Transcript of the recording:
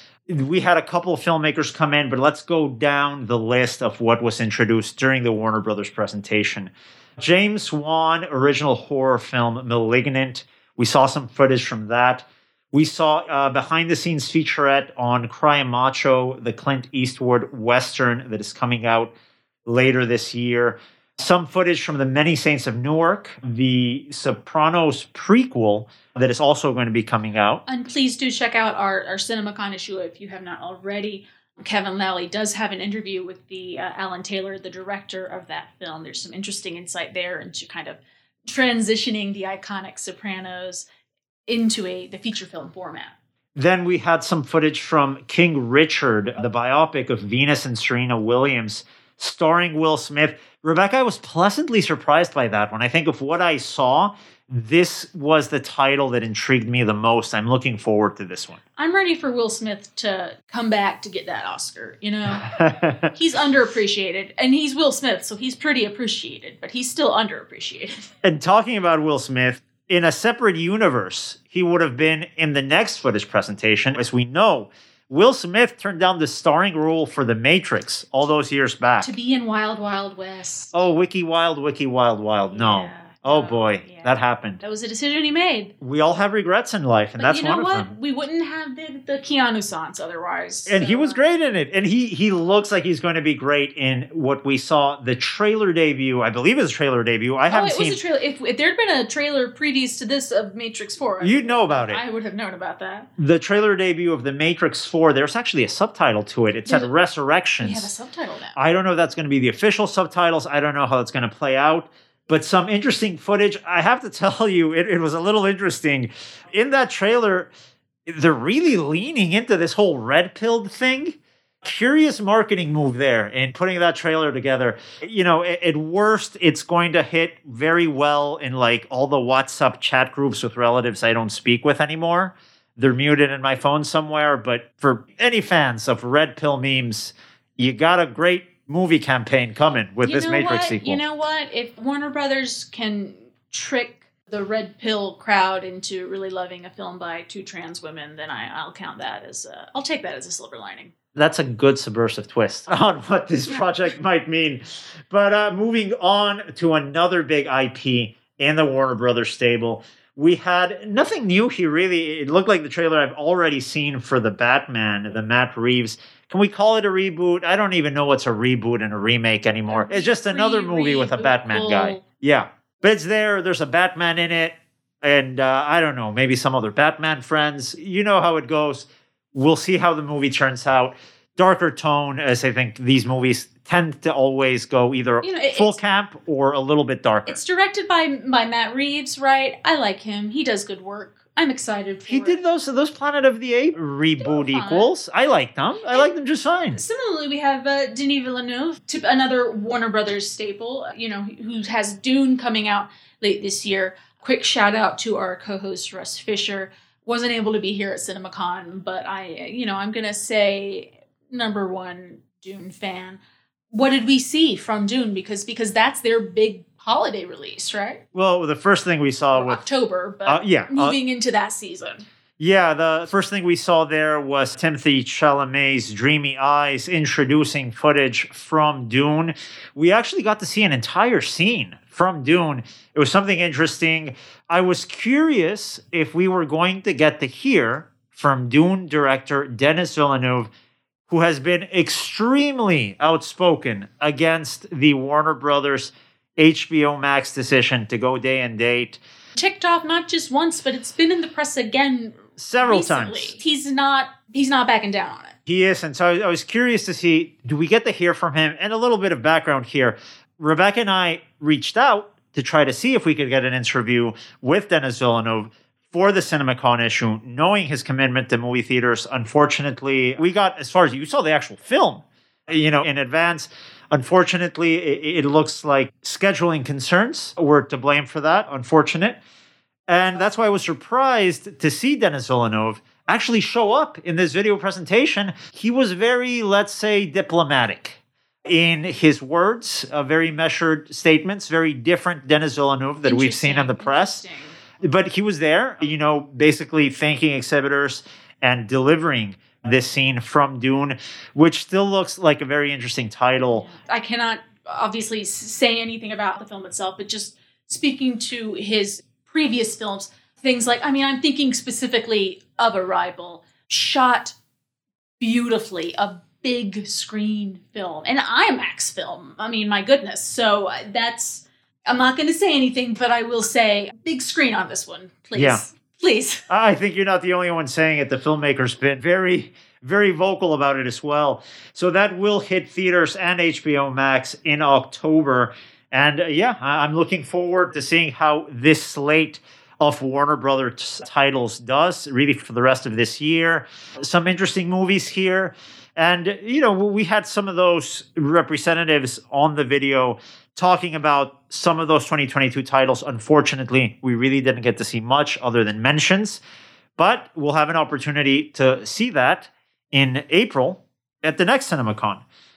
We had a couple of filmmakers come in, but let's go down the list of what was introduced during the Warner Brothers presentation. James Wan original horror film Malignant. We saw some footage from that. We saw uh, a behind the scenes featurette on Cry Macho, the Clint Eastwood Western that is coming out later this year. Some footage from The Many Saints of Newark, the Sopranos prequel that is also going to be coming out. And please do check out our, our CinemaCon issue if you have not already. Kevin Lally does have an interview with the uh, Alan Taylor, the director of that film. There's some interesting insight there into kind of transitioning the iconic Sopranos into a the feature film format. Then we had some footage from King Richard, the biopic of Venus and Serena Williams, starring Will Smith. Rebecca, I was pleasantly surprised by that. When I think of what I saw, this was the title that intrigued me the most. I'm looking forward to this one. I'm ready for Will Smith to come back to get that Oscar. You know, he's underappreciated, and he's Will Smith, so he's pretty appreciated, but he's still underappreciated. and talking about Will Smith, in a separate universe, he would have been in the next footage presentation. As we know, Will Smith turned down the starring role for The Matrix all those years back. to be in Wild Wild West. oh, Wiki Wild, Wiki Wild Wild. No. Yeah. Oh No, boy, yeah. that happened. That was a decision he made. We all have regrets in life, and But that's you know one of what? them. We wouldn't have the, the Keanu Sans otherwise. And he was uh, great in it. And he he looks like he's going to be great in what we saw the trailer debut. I believe it's a trailer debut. I Oh, haven't it was seen a trailer. If, if there'd been a trailer previous to this of Matrix Four, You'd know about it. I would have known about that. the trailer debut of The Matrix 4. There's actually a subtitle to it. It said Resurrections. We have a subtitle now. I don't know if that's going to be the official subtitles. I don't know how that's going to play out. But some interesting footage. I have to tell you, it, it was a little interesting. In that trailer, they're really leaning into this whole red pilled thing. Curious marketing move there in putting that trailer together. You know, at, at worst, it's going to hit very well in like all the WhatsApp chat groups with relatives I don't speak with anymore. They're muted in my phone somewhere. But for any fans of red pill memes, you got a great movie campaign coming with you this Matrix what? sequel. You know what? If Warner Brothers can trick the red pill crowd into really loving a film by two trans women, then I, I'll count that as a, I'll take that as a silver lining. That's a good subversive twist on what this project might mean. But uh, moving on to another big IP in the Warner Brothers stable, we had nothing new here, really. It looked like the trailer I've already seen for the Batman, the Matt Reeves. Can we call it a reboot? I don't even know what's a reboot and a remake anymore. It's just another movie with a Batman guy. Yeah. But it's there. There's a Batman in it. And uh, I don't know, maybe some other Batman friends. You know how it goes. We'll see how the movie turns out. Darker tone, as I think these movies tend to always go either You know, it- full camp or a little bit darker. It's directed by by Matt Reeves, right? I like him. He does good work. I'm excited for He it. did those those Planet of the Apes reboot They were fun. equals. I like them. I like them just fine. Similarly, we have uh, Denis Villeneuve, to another Warner Brothers staple, you know, who has Dune coming out late this year. Quick shout out to our co-host Russ Fisher. Wasn't able to be here at CinemaCon, but I, you know, I'm gonna say number one Dune fan. What did we see from Dune? Because because that's their big holiday release, right? Well, the first thing we saw Or with October, but uh, yeah, uh, moving into that season. Yeah, the first thing we saw there was Timothée Chalamet's dreamy eyes introducing footage from Dune. We actually got to see an entire scene from Dune. It was something interesting. I was curious if we were going to get to hear from Dune director Denis Villeneuve, who has been extremely outspoken against the Warner Brothers HBO Max decision to go day and date Ticked off not just once, but it's been in the press again several recently. times. He's not he's not backing down on it. He is, and so I, was curious to see do we get to hear from him? And a little bit of background here. Rebecca and I reached out to try to see if we could get an interview with Denis Villeneuve for the CinemaCon issue, knowing his commitment to movie theaters. Unfortunately, we got as far as you saw the actual film, you know, in advance. Unfortunately, it, it looks like scheduling concerns were to blame for that. Unfortunate. And that's why I was surprised to see Denis Villeneuve actually show up in this video presentation. He was very, let's say, diplomatic in his words, uh, very measured statements, very different Denis Villeneuve that we've seen in the press. But he was there, you know, basically thanking exhibitors and delivering this scene from Dune, which still looks like a very interesting title. I cannot obviously say anything about the film itself, but just speaking to his previous films, things like I mean, I'm thinking specifically of Arrival, shot beautifully, a big screen film, an IMAX film. I mean, my goodness. So uh, that's, I'm not going to say anything, but I will say big screen on this one, please. Yeah. Please. I think you're not the only one saying it. The filmmaker's been very, very vocal about it as well. So that will hit theaters and HBO Max in October. And uh, yeah, I'm looking forward to seeing how this slate of Warner Brothers titles does really for the rest of this year. Some interesting movies here. And, you know, we had some of those representatives on the video talking about some of those 2022 titles. Unfortunately, we really didn't get to see much other than mentions, but we'll have an opportunity to see that in April at the next CinemaCon.